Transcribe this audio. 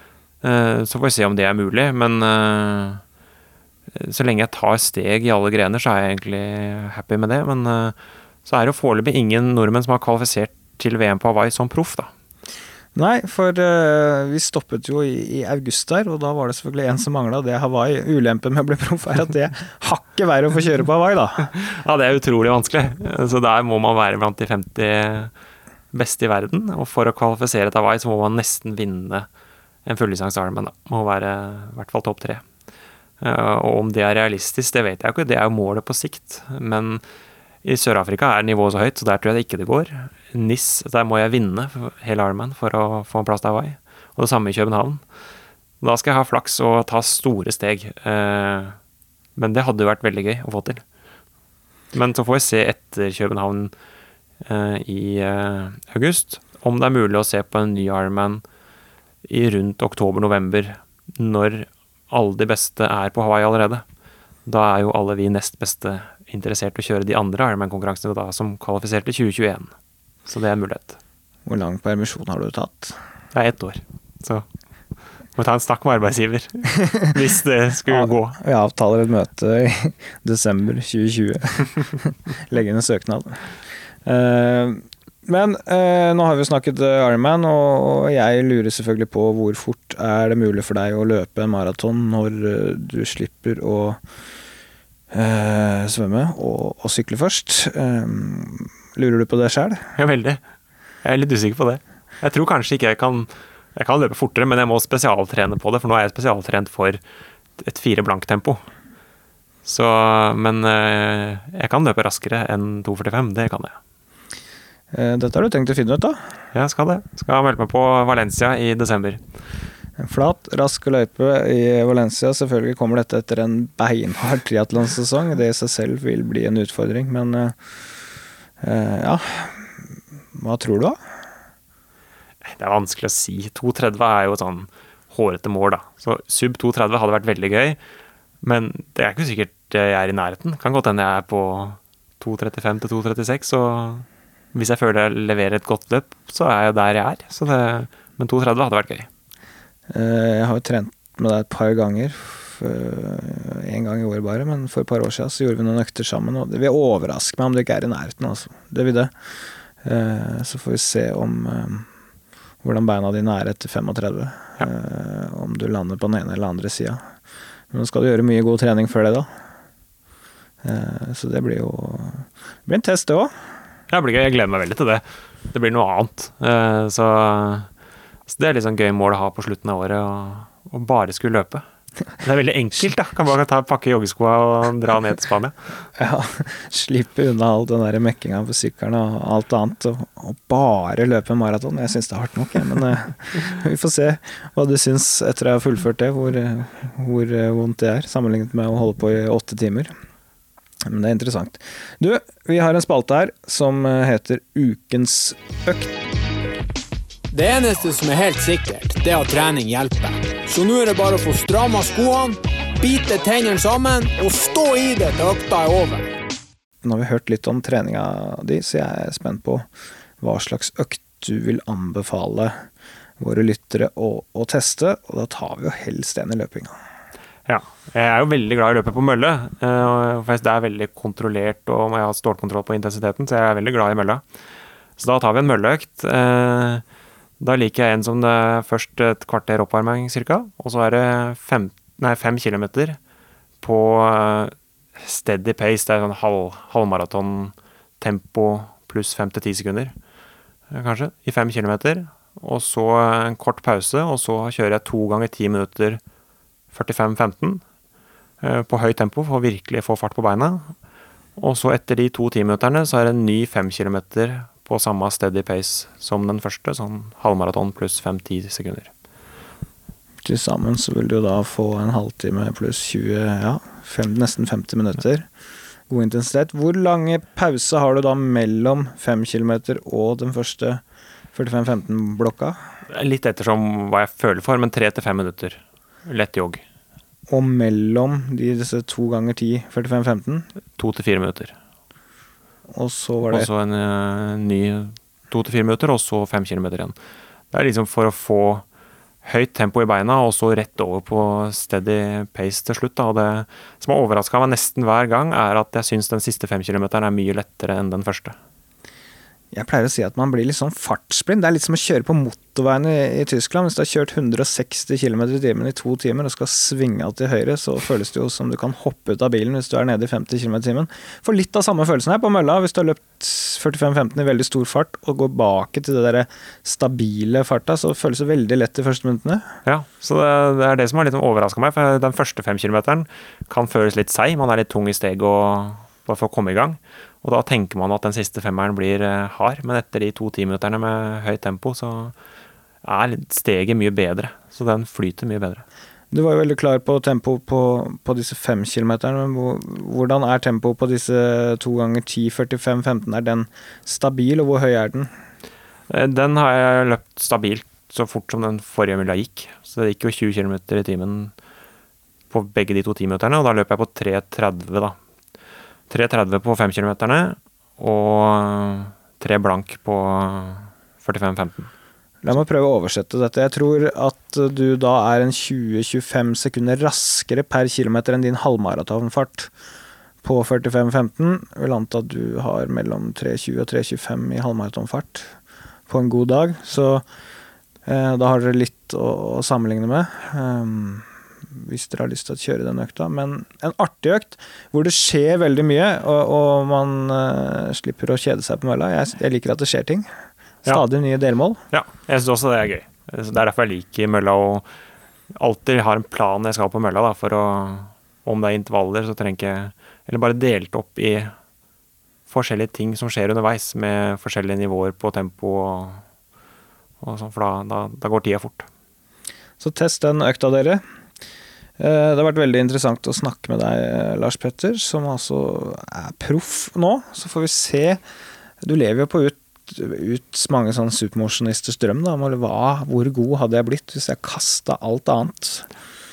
Eh, så får vi se om det er mulig. Men så lenge jeg tar steg i alle grener, så er jeg egentlig happy med det. Men så er det jo foreløpig ingen nordmenn som har kvalifisert til VM på Hawaii som proff, da. Nei, for uh, vi stoppet jo i, i, august der, og da var det selvfølgelig en som mangla. Det er Hawaii. Ulempen med å bli proff er at det er hakket verre å få kjøre på Hawaii, da. Ja, det er utrolig vanskelig. Så der må man være blant de 50 beste i verden. Og for å kvalifisere til Hawaii så må man nesten vinne en fulllisens Ironman. Må være i hvert fall topp tre. Uh, og om det er realistisk, det vet jeg ikke. Det er jo målet på sikt. Men i Sør-Afrika er nivået så høyt, så der tror jeg det ikke det går. NIS, der må jeg vinne hele Ironman for å få en plass til Hawaii. Og det samme i København. Da skal jeg ha flaks og ta store steg. Eh, men det hadde jo vært veldig gøy å få til. Men så får vi se etter København eh, i august om det er mulig å se på en ny Ironman i rundt oktober-november, når alle de beste er på Hawaii allerede. Da er jo alle vi nest beste interessert i å kjøre de andre Ironman-konkurransene da, som kvalifiserte 2021. Så det er en mulighet. Hvor lang permisjon har du tatt? Det er ett år. Så må ta en snakk med arbeidsgiver hvis det skulle gå. Vi avtaler et møte i desember 2020. Legge inn en søknad. Uh, men eh, nå har vi snakket uh, Ironman, og, jeg lurer selvfølgelig på hvor fort er det mulig for deg å løpe en maraton når du slipper å svømme og, og, sykle først. Lurer du på det sjøl? Ja, veldig. Jeg er litt usikker på det. Jeg tror kanskje ikke jeg kan Jeg kan løpe fortere, men jeg må spesialtrene på det, for nå er jeg spesialtrent for et fire blank-tempo. Så Men jeg kan løpe raskere enn 2,45. Det kan jeg. Eh, dette har du tenkt å finne ut, da? Ja, skal det. Skal melde meg på Valencia i desember. En flat, rask løype i Valencia. Selvfølgelig kommer dette etter en beinhard triatlonsesong. Det i seg selv vil bli en utfordring, men uh, ja Hva tror du, da? Det er vanskelig å si. 2,30 er jo et sånn hårete mål, da. Så sub 2,30 hadde vært veldig gøy, men det er ikke sikkert jeg er i nærheten. Kan godt hende jeg er på 2,35 til 2,36 og hvis jeg føler jeg leverer et godt løp, så er jeg der jeg er. Det, men 2,30 hadde vært gøy. Eh, jeg har jo trent med deg et par ganger. En gang i året bare, men for et par år siden så gjorde vi noen økter sammen. Og det vil overraske meg om det ikke er i nærheten, altså. Det vil det. Eh, så får vi se om eh, hvordan beina dine er etter 35. Ja. Om du lander på den ene eller andre sida. Men nå skal du gjøre mye god trening før det, da. Så det blir jo det blir en test, det òg. Det blir gøy. Jeg gleder meg veldig til det. Det blir noe annet. Eh, så, så det er litt sånn gøy mål å ha på slutten av året, å bare skulle løpe. Det er veldig enkelt, da. Kan bare ta, pakke joggeskoa og dra ned til Spania. Ja, slippe unna all den der mekkinga på sykkelen og alt annet, og, og bare løpe maraton. Jeg syns det er hardt nok, jeg, men uh, vi får se hva du syns etter å ha fullført det, hvor, hvor vondt det er, sammenlignet med å holde på i åtte timer. Men det er interessant. Du, vi har en spalte her som eh, heter Ukens økt. Det eneste som er helt sikkert, det er at trening hjelper. Så nå er det bare å få stramma skoene, bite tennene sammen og stå i det til økta er over. Nå har vi hørt litt om treninga di, så jeg er spent på hva slags økt du vil anbefale våre lyttere å, å teste, og da tar vi jo helst en i løpinga. Ja. Jeg er jo veldig glad i å løpe på mølle. Eh, det er veldig kontrollert, og jeg har stålkontroll på intensiteten, så jeg er veldig glad i mølla. Så da tar vi en mølleøkt. Eh, da liker jeg en som det er først et kvarter oppvarming ca., og så er det fem, nei, fem kilometer på eh, steady pace. Det er sånn halv, halvmaratontempo pluss fem til ti sekunder, kanskje, i fem kilometer. Og så en kort pause, og så kjører jeg to ganger ti minutter 45-15 eh, på høyt tempo for å virkelig få fart på beina. Og så etter de to timinutterne så er det en ny fem kilometer på samme steady pace som den første, sånn halvmaraton pluss fem-ti sekunder. Til sammen så vil du da få en halvtime pluss 20, ja, fem, nesten 50 minutter. God intensitet. Hvor lange pause har du da mellom 5 kilometer og den første 45-15-blokka? Litt ettersom hva jeg føler for, men tre til fem minutter. Lett jogg. Og mellom disse to ganger 10, 45-15? To til fire minutter. Og så var det Og så en uh, ny to til fire minutter, og så fem kilometer igjen. Det er liksom for å få høyt tempo i beina, og så rett over på steady pace til slutt. Da. Og det som har overraska meg nesten hver gang, er at jeg syns den siste fem kilometeren er mye lettere enn den første. Jeg pleier å si at man blir litt sånn fartsblind. Det er litt som å kjøre på motorveien i, i Tyskland. Hvis du har kjørt 160 km i timen i to timer og skal svinge av til høyre, så føles det jo som du kan hoppe ut av bilen hvis du er nede i 50 km i timen. Får litt av samme følelsen her på mølla hvis du har løpt 45-15 i veldig stor fart og går bak til det der stabile farta, så føles det veldig lett de første minuttene. Ja, så det, det er det som har litt overraska meg. For den første femkilometeren kan føles litt seig. Man er litt tung i steget bare for å komme i gang. Og da tenker man at den siste femmeren blir eh, hard, men etter de to timinutterne med høyt tempo, så er steget mye bedre. Så den flyter mye bedre. Du var jo veldig klar på tempo på, på disse fem kilometerne. Hvordan er tempoet på disse to ganger 10, 45, 15? Er den stabil, og hvor høy er den? Eh, den har jeg løpt stabilt så fort som den forrige mila gikk. Så det gikk jo 20 km i timen på begge de to timinutterne, og da løp jeg på 3.30, da. 3.30 på 5 km og 3 blank på 45-15. La meg prøve å oversette dette. Jeg tror at du da er en 20-25 sekunder raskere per kilometer enn din halvmaratonfart på 45-15. Vil anta at du har mellom 3.20 og 3.25 i halvmaratonfart på en god dag. Så eh, da har dere litt å, å sammenligne med. Um, hvis dere har lyst til å kjøre den økta. Men en artig økt hvor det skjer veldig mye, og, og man uh, slipper å kjede seg på mølla. Jeg, jeg, liker at det skjer ting. Stadig ja. nye delmål. Ja, jeg syns også det er gøy. Det er derfor jeg liker mølla og alltid har en plan jeg skal på mølla. Da, for å, om det er intervaller, så trenger jeg Eller bare delt opp i forskjellige ting som skjer underveis, med forskjellige nivåer på tempo og, og sånn, for da, da, da går tida fort. Så test den økta, dere. Eh, det har vært veldig interessant å snakke med deg, Lars Petter, som altså er proff nå. Så får vi se. Du lever jo på ut, ut mange sånne supermosjonisters drøm, da. Hva, hvor god hadde jeg blitt hvis jeg kasta alt annet?